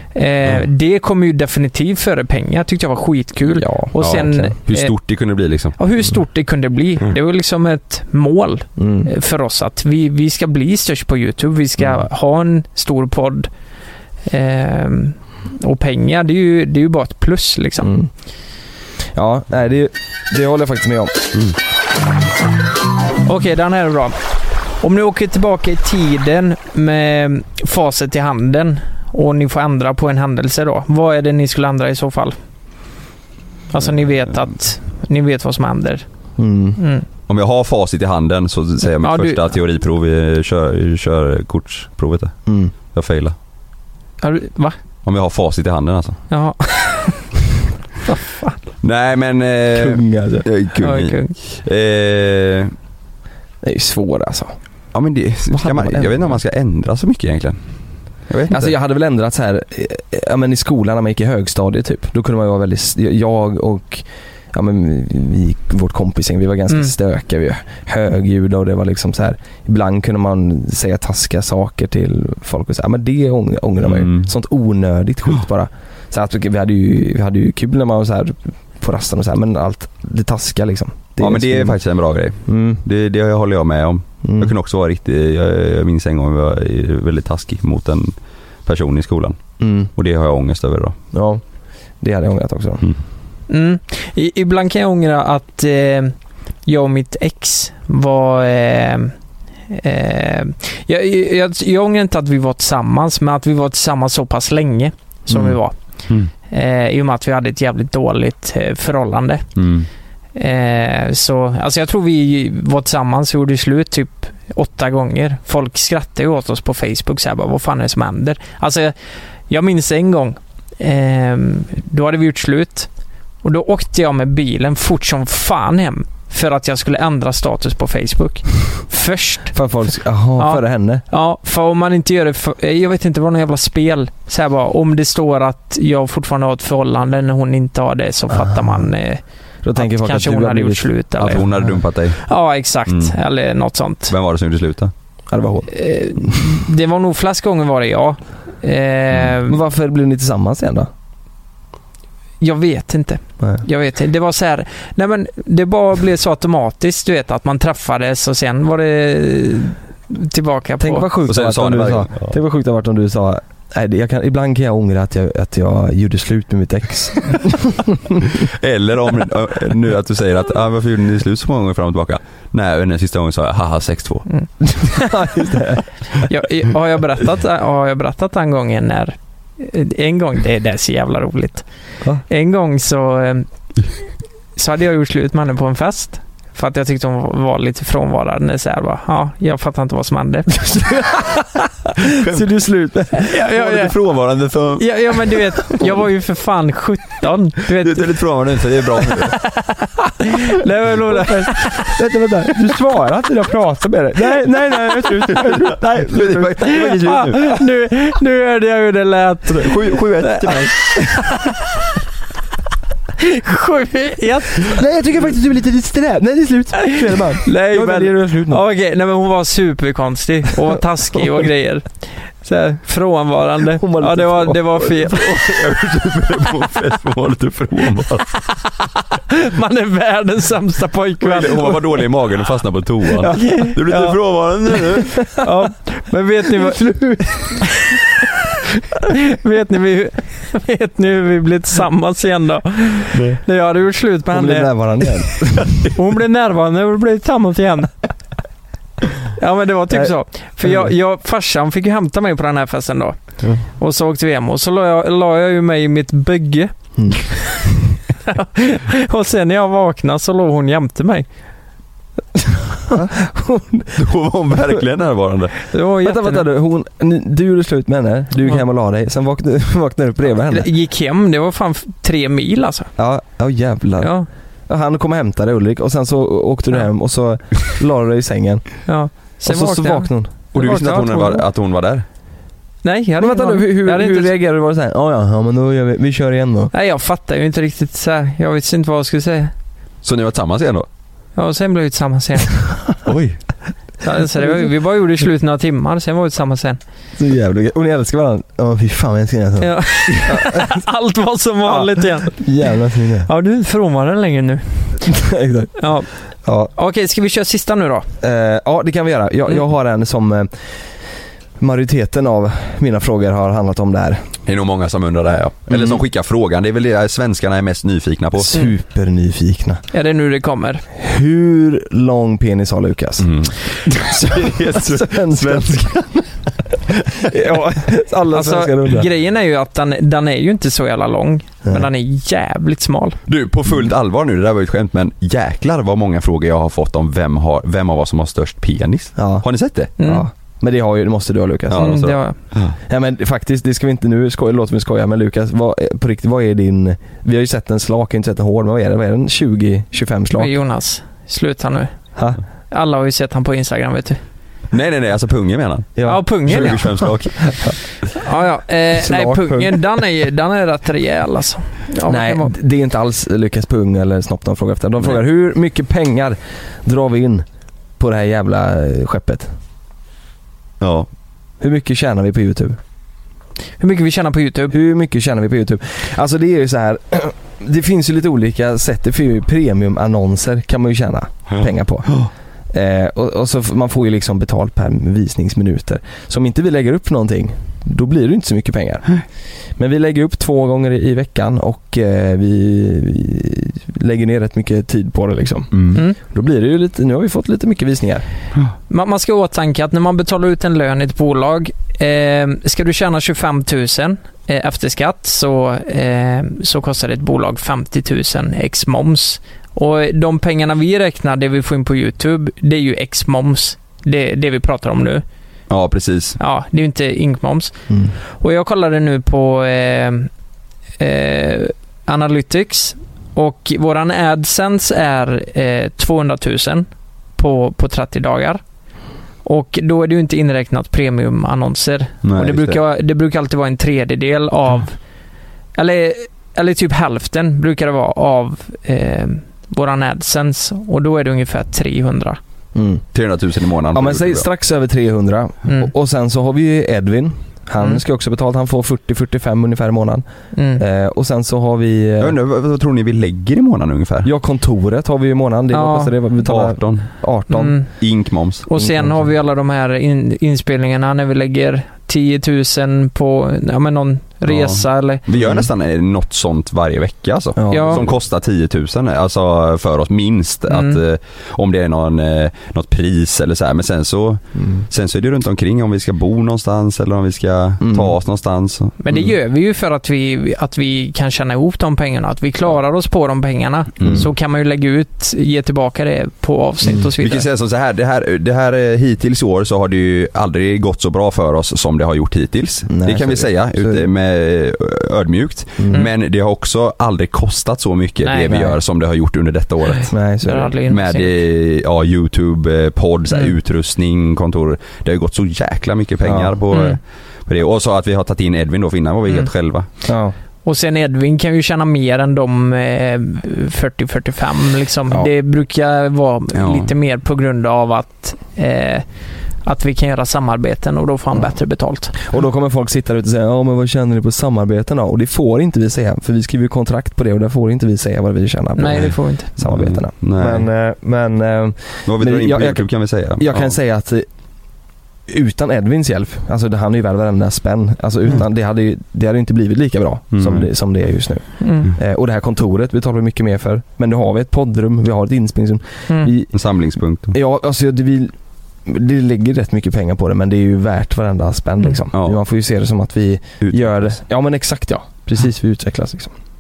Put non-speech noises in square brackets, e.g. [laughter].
Eh, Det kommer ju definitivt före pengar. Tyckte jag var skitkul. Ja. Och Ja, sen... verkligen. Hur eh, stort det kunde bli liksom. Ja, hur stort det kunde bli. Mm. Det var liksom ett mål Mm. eh, för oss att vi, vi ska bli störst på YouTube. Vi ska Mm. ha en stor podd. Ehm, och pengar, det är, ju, det är ju bara ett plus liksom. Mm. Ja, nej, det, det håller jag faktiskt med om. Mm. Okej, den här är bra. Om ni åker tillbaka i tiden med facit i handen och ni får ändra på en händelse då. Vad är det ni skulle ändra i så fall? Alltså ni vet att ni vet vad som händer. Mm. Mm. Om jag har facit i handen så säger jag mitt Ja, du- första teoriprov i kör, körkortsprovet. där. Mm. Jag failade. Har du- Va? Om jag har facit i handen alltså. Jaha. Nej men... Eh, Kung alltså. eh, kung. Ja, kung. Eh, Det är ju svårt alltså. ja men det... hade Ska man man, jag vet inte ändrat? om man ska ändra så mycket egentligen. Jag vet inte. Alltså jag hade väl ändrat eh, typ. så här, eh, ja men i skolan när man gick i högstadiet typ. Då kunde man ju vara väldigt, jag och ja men vi, vårt kompisgäng, vi var ganska Mm. stökiga, vi var högljudda och det var liksom så här. Ibland kunde man säga taskiga saker till folk och så, ja men det ång- ångrar man ju. Mm. Sånt onödigt skit bara. Så att vi hade ju, vi hade ju kul när man var så här på rasten och så här, men allt det taskiga liksom. ja men det är liksom- faktiskt en bra grej. Mm, Det, det håller jag med om. mm. Jag kunde också vara riktigt, jag, jag minns en gång jag var väldigt taskig mot en person i skolan. Mm, Och det har jag ångest över idag. ja, det hade jag ångrat också. Mm. I, ibland kan jag ångra att eh, jag och mitt ex var... Eh, eh, jag, jag, jag ångrar inte att vi var tillsammans, men att vi var tillsammans så pass länge som Mm. vi var. Eh, I och med att vi hade ett jävligt dåligt eh, förhållande. Mm. Eh, så, alltså jag tror vi var tillsammans och gjorde slut typ åtta gånger. Folk skrattade ju åt oss på Facebook så här, bara, vad fan är det som händer? Alltså, jag, jag minns en gång. Eh, då hade vi gjort slut. Och då åkte jag med bilen fort som fan hem. För att jag skulle ändra status på Facebook. Först. För [laughs] folk, jaha, Ja. före henne. Ja, för om man inte gör det för, eh, Jag vet inte, det var något jävla spel. Så här bara, om det står att jag fortfarande har ett förhållande när hon inte har det så fattar man eh, Då tänker att folk att kanske du hon har hade gjort blivit... slut. Eller, Att hon hade dumpat dig. Ja, exakt. Mm. Eller något sånt. Vem var det som gjorde slut då? Ja, det var hon. Eh, Det var nog flest gånger var det jag. Eh, Men varför blev ni tillsammans igen då? Jag vet inte. Nej. Jag vet inte. Det var så här, nej men det bara blev så automatiskt du vet att man träffades och sen var det eh, tillbaka Tänk på... vad sjukt Och det sen hade varit sa om du ni varje sa, gång. Ja. Tänk vad sjukt det hade varit om du sa Nej, det- jag kan, ibland kan jag ångra att jag, att jag gjorde slut med mitt [laughs] ex. [laughs] Eller om ö, nu att du säger att ah, varför gjorde ni slut så många gånger fram och tillbaka? Nej, den sista gången sa jag haha 6-2. Ja, just det. Jag, jag- har, jag berättat, har jag berättat den gången när... En gång, det, det är så jävla roligt. Va? En gång så, eh, så hade jag gjort slut med henne på en fest. För att jag tyckte hon var lite frånvarande. Så här, bara, ja, jag fattar inte vad som hände. Så du slut med? Ja, Jag var ja, lite ja. frånvarande så... Ja, ja, men du vet, jag var ju för fan 17. Du Du vet, du är lite frånvarande så det är bra nu. nej, men, Ola, Vänta, vänta. Du svarar inte när jag pratar med dig. Nej, nej, nej. Jag är slut. Jag är slut. Nej, Det var- det var inget slut ah, nu. nu, nu hörde jag hur det lät. 7-1 till mig. 7-1. Ah, Nej, jag tycker faktiskt att du är lite disträ. Nej, det är slut. Så är det bara. Nej, Jag men väljer att göra slut nu. Ja, Okej, nej men hon var superkonstig och taskig och grejer. Så här, frånvarande. Hon var lite [laughs] ja, det var, det var fel. Jag gjorde det på en fest, hon var lite frånvarande. Man är världens sämsta pojkvän. Hon var dålig i magen och fastnade på toan. Du är lite Ja. frånvarande nu. Ja, men vet ni vad... vet, ni, vi- vet ni hur vi blev tillsammans igen då? Nej. När jag hade gjort slut med Hon eh, blev henne. närvarande [laughs] igen. Hon blev närvarande och vi blev tillsammans igen. Ja men det var typ Nej. Mm. så. För jag, jag, farsan fick ju hämta mig på den här festen då. Ja. Och så åkte vi hem och så la jag, la jag ju mig i mitt bygge. Mm. [laughs] och sen när jag vaknade så låg hon jämte mig. Då var hon verkligen närvarande. Det var Vänta, vänta jättenär- du. Hon, ni- du gjorde slut med henne. Du gick Ja. hem och la dig. Sen vaknade, vaknade du upp bredvid henne. Gick hem, det var fan f- tre mil alltså. Ja, ja jävlar. Ja, Ja, Han kom och hämtade Ulrik och sen så åkte du Ja. hem och så la du dig i sängen. ja. [laughs] Sen och så, så vaknade jag. vaknade hon. Och du visste inte att hon var, att hon var där? Nej, jag hade Men vänta ingen nu, hur, aning. hur, jag hade hur inte... reagerade du? Var det såhär, ja ja, ja men då gör vi, vi kör igen då. Nej, jag fattar ju inte riktigt så här. Jag visste inte vad jag skulle säga. Så ni var tillsammans igen då? Ja, och sen blev vi tillsammans igen. Oj. Så, alltså, det var, ju- vi bara gjorde slut några timmar, sen var vi tillsammans igen. Så jävla gött. Och ni älskar varandra? Ja fy fan vad jag älskar er alltså. Ja. Allt var som vanligt igen. Jävla fin [laughs] ni är. Ja, du är inte frånvarande längre nu. Exakt. Ja. Ja, Okej, ska vi köra sista nu då? eh, ja det kan vi göra. Jag, Mm. jag har en som eh, majoriteten av mina frågor har handlat om där. Det är nog många som undrar det här ja. Eller Mm. som skickar frågan. Det är väl det svenskarna är mest nyfikna på. Supernyfikna. Är det nu det kommer? Hur lång penis har Lukas? [laughs] Mm. [laughs] Svenskan. Svenskan. ja, alla Alltså, svenskar undrar. grejen är ju att den, den är ju inte så jävla lång, men Nej. den är jävligt smal. Du, på fullt allvar nu, det där var ju ett skämt men jäklar vad många frågor jag har fått om vem, har, vem av oss som har störst penis. Ja. Har ni sett det? Mm. ja. Men det, har ju, det måste du ha Lukas. Ja, mm, så. det var, Ja men faktiskt, det ska vi inte nu skoja, låt mig skoja men Lukas, vad, eh, på riktigt, vad är din... Vi har ju sett en slak, inte sett en hård, men vad är det? Vad är den? 20-25 men slak? Jonas, sluta nu. Ha? Alla har ju sett han på Instagram vet du. Nej nej nej, alltså pungen menar han. Ja, pungen ja. 25 slag. ja, ja. Eh, nej, Slag, pungen den är, ju- den är rätt rejäl alltså. Ja, Nej, men- det är inte alls Lukas Pung eller Snopp de frågar efter. De frågar hur mycket pengar drar vi in på det här jävla eh, skeppet? Ja. Hur mycket tjänar vi på YouTube? Hur mycket vi tjänar på YouTube? Hur mycket tjänar vi på YouTube? Alltså det är ju så här. [clears throat] Det finns ju lite olika sätt. Det finns ju premiumannonser kan man ju tjäna pengar på. Eh, och, och så f- Man får ju liksom betalt per visningsminuter. Så om inte vi lägger upp någonting, då blir det inte så mycket pengar. Men vi lägger upp två gånger i i veckan och eh, vi, vi lägger ner rätt mycket tid på det liksom. Mm. Mm. Då blir det ju lite, nu har vi fått lite mycket visningar. Man, man ska ha i åtanke att när man betalar ut en lön i ett bolag, eh, ska du tjäna 25 000 eh, efter skatt så, eh, så kostar det ett bolag 50 000 ex moms. Och de pengarna vi räknar, det vi får in på YouTube, det är ju ex moms. Det, det vi pratar om nu. Ja precis. Ja, det är ju inte inkmoms. Och jag kollade nu på eh, eh, Analytics och våran AdSense är eh, 200 000 på, på 30 dagar. Och då är det ju inte inräknat premiumannonser. Nej, och det just brukar, det brukar alltid vara en tredjedel av, eller, eller typ hälften brukar det vara av eh, våran AdSense. Och då är det ungefär 300. Mm. 300 000 i månaden. Ja men säg strax över 300 Mm, Och sen så har vi ju Edvin. Han Mm. ska också betalt. Han får 40-45 ungefär i månaden. mm. Eh, och sen så har vi... Jag Eh, undrar, vad, vad tror ni vi lägger i månaden ungefär? ja, kontoret har vi ju i månaden. Det är Ja. ja. det vi betalar 18. 18. Mm. Inkmoms. Och Mm, sen har vi alla de här in, inspelningarna när vi lägger 10 000 på ja, men någon Ja. resa eller... Vi gör Mm. nästan eh, något sånt varje vecka alltså. Ja. Ja. Som kostar 10 000 alltså för oss minst. Mm. Att, eh, om det är någon, eh, något pris eller så här. Men sen så, Mm. sen så är det runt omkring om vi ska bo någonstans eller om vi ska Mm. ta oss någonstans. Men det Mm. gör vi ju för att vi, att vi kan tjäna ihop de pengarna. Att vi klarar oss på de pengarna. Mm. Så kan man ju lägga ut, ge tillbaka det på avsnitt Mm. och så Vi kan vidare. säga som så här, det här, det här eh, hittills i år så har det ju aldrig gått så bra för oss som det har gjort hittills. Nej, det så kan vi är det. säga Så är ut, det. med, eh, ödmjukt. Mm. Men det har också aldrig kostat så mycket Nej. det vi Nej. gör som det har gjort under detta året. Nej, så Det är har det. aldrig in- Med eh, ja, Youtube, eh, podd, så här, Mm. utrustning, kontor. Det har ju gått så jäkla mycket pengar Ja. på, eh, Mm. på det. Och så att vi har tagit in Edvin då, för innan var vi Mm. helt själva. Ja. Och sen Edvin kan ju tjäna mer än de eh, 40-45 liksom. Ja. Det brukar vara Ja. lite mer på grund av att, eh, att vi kan göra samarbeten och då får han Ja. bättre betalt. Och då kommer folk sitta där ute och säga ja men vad tjänar ni på samarbeten då? Och det får inte vi säga. För vi skriver ju kontrakt på det och där får inte vi säga vad vi tjänar på Nej, det får vi inte. samarbetena. Mm. Nej. Men, Men, eh, men eh, vad vi men drar in jag- på jag- Youtube kan vi säga. Jag kan Ja. säga att eh, utan Edvins hjälp, alltså det- han är ju värd varenda spänn. Alltså utan, det, hade ju, det hade ju inte blivit lika bra som, Mm. det, som det är just nu. Mm. Eh, och det här kontoret betalar vi mycket mer för. Men nu har vi ett poddrum, vi har ett inspelningsrum. Mm. Vi, En samlingspunkt. ja, alltså det, vi, det lägger rätt mycket pengar på det men det är ju värt varenda spänn Mm. liksom. Ja. Man får ju se det som att vi Ut- gör det. Ja men exakt ja. Precis, vi utvecklas liksom.